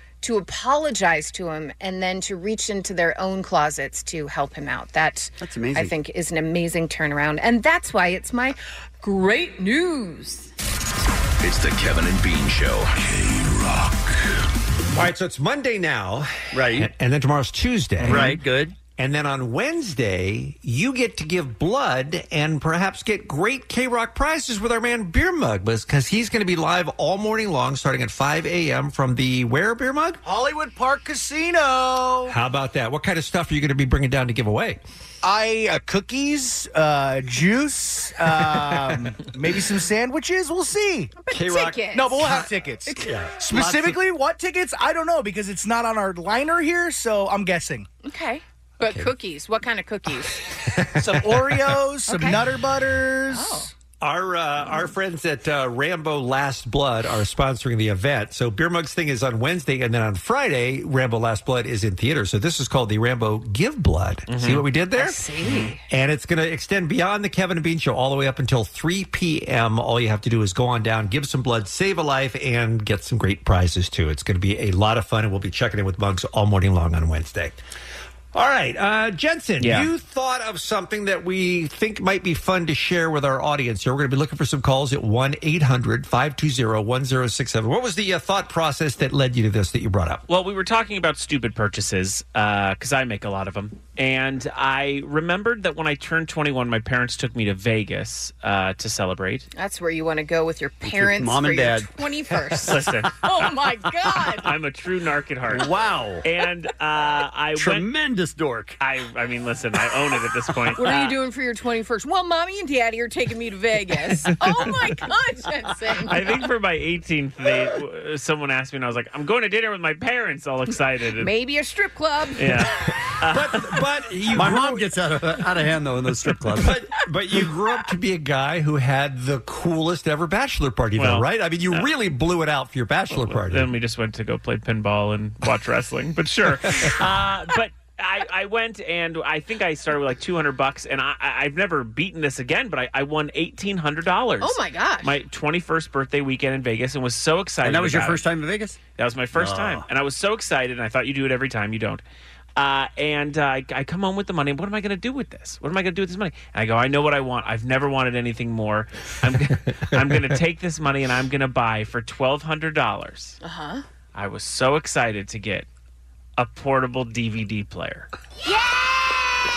To apologize to him and then to reach into their own closets to help him out. That That's amazing. I think is an amazing turnaround, and that's why it's my great news. It's the Kevin and Bean Show. All right, so it's Monday now. Right. And, then tomorrow's Tuesday. Right, good. And then on Wednesday, you get to give blood and perhaps get great K Rock prizes with our man Beer Mug, because he's going to be live all morning long, starting at 5 a.m. from the where Beer Mug? Oh. Hollywood Park Casino. How about that? What kind of stuff are you going to be bringing down to give away? I uh, cookies, uh, juice, um, maybe some sandwiches. We'll see. K-Rock- tickets. No, but we'll have tickets. Yeah. Specifically, what tickets? I don't know because it's not on our liner here, so I'm guessing. Okay, but cookies. What kind of cookies? Some Oreos, some Okay. Nutter Butters. Our uh, our friends at uh, Rambo Last Blood are sponsoring the event. So Beer Mug's thing is on Wednesday, and then on Friday, Rambo Last Blood is in theater. So this is called the Rambo Give Blood. See Mm-hmm. Mm-hmm. what we did there? see. And it's going to extend beyond the Kevin and Bean Show all the way up until 3 p.m. All you have to do is go on down, give some blood, save a life, and get some great prizes too. It's going to be a lot of fun, and we'll be checking in with Mugs all morning long on Wednesday. All right, uh, Jensen, Yeah. you thought of something that we think might be fun to share with our audience here. We're going to be looking for some calls at 1 800 520 1067. What was the uh, thought process that led you to this that you brought up? Well, we were talking about stupid purchases because I make a lot of them, and I remembered that when I turned 21, my parents took me to Vegas uh, to celebrate. That's where you want to go with your parents mom for and your dad. 21st. Listen. Oh my god. I'm a true narc at heart. Wow. And uh, I tremendous dork. I I mean, listen, I own it at this point. What are you Uh, doing for your 21st? Well, mommy and daddy are taking me to Vegas. oh my god, Jensen. I think for my 18th, they w- someone asked me, and I was like, "I'm going to dinner with my parents." All excited. And, uh, Maybe a strip club. Yeah. but but you My mom gets out of out of hand though in those strip clubs. but but you grew up to be a guy who had the coolest ever bachelor party, though, Well, right? I mean, you uh, really blew it out for your bachelor party. Then we just went to go play pinball and watch wrestling. But sure, uh, but I, I went and I think I started with like two hundred bucks, and I, I- I've never beaten this again. But I, I won eighteen hundred dollars. Oh, my gosh. My twenty first birthday weekend in Vegas, and was so excited. And that was your about first it. time in Vegas? That was my first Oh. time, and I was so excited. And I thought you do it every time, you don't. Uh, and uh, I, I come home with the money. What am I going to do with this? What am I going to do with this money? And I go, I know what I want. I've never wanted anything more. I'm, gonna- I'm going to take this money and I'm going to buy for twelve hundred dollars. Uh huh. I was so excited to get a portable DVD player.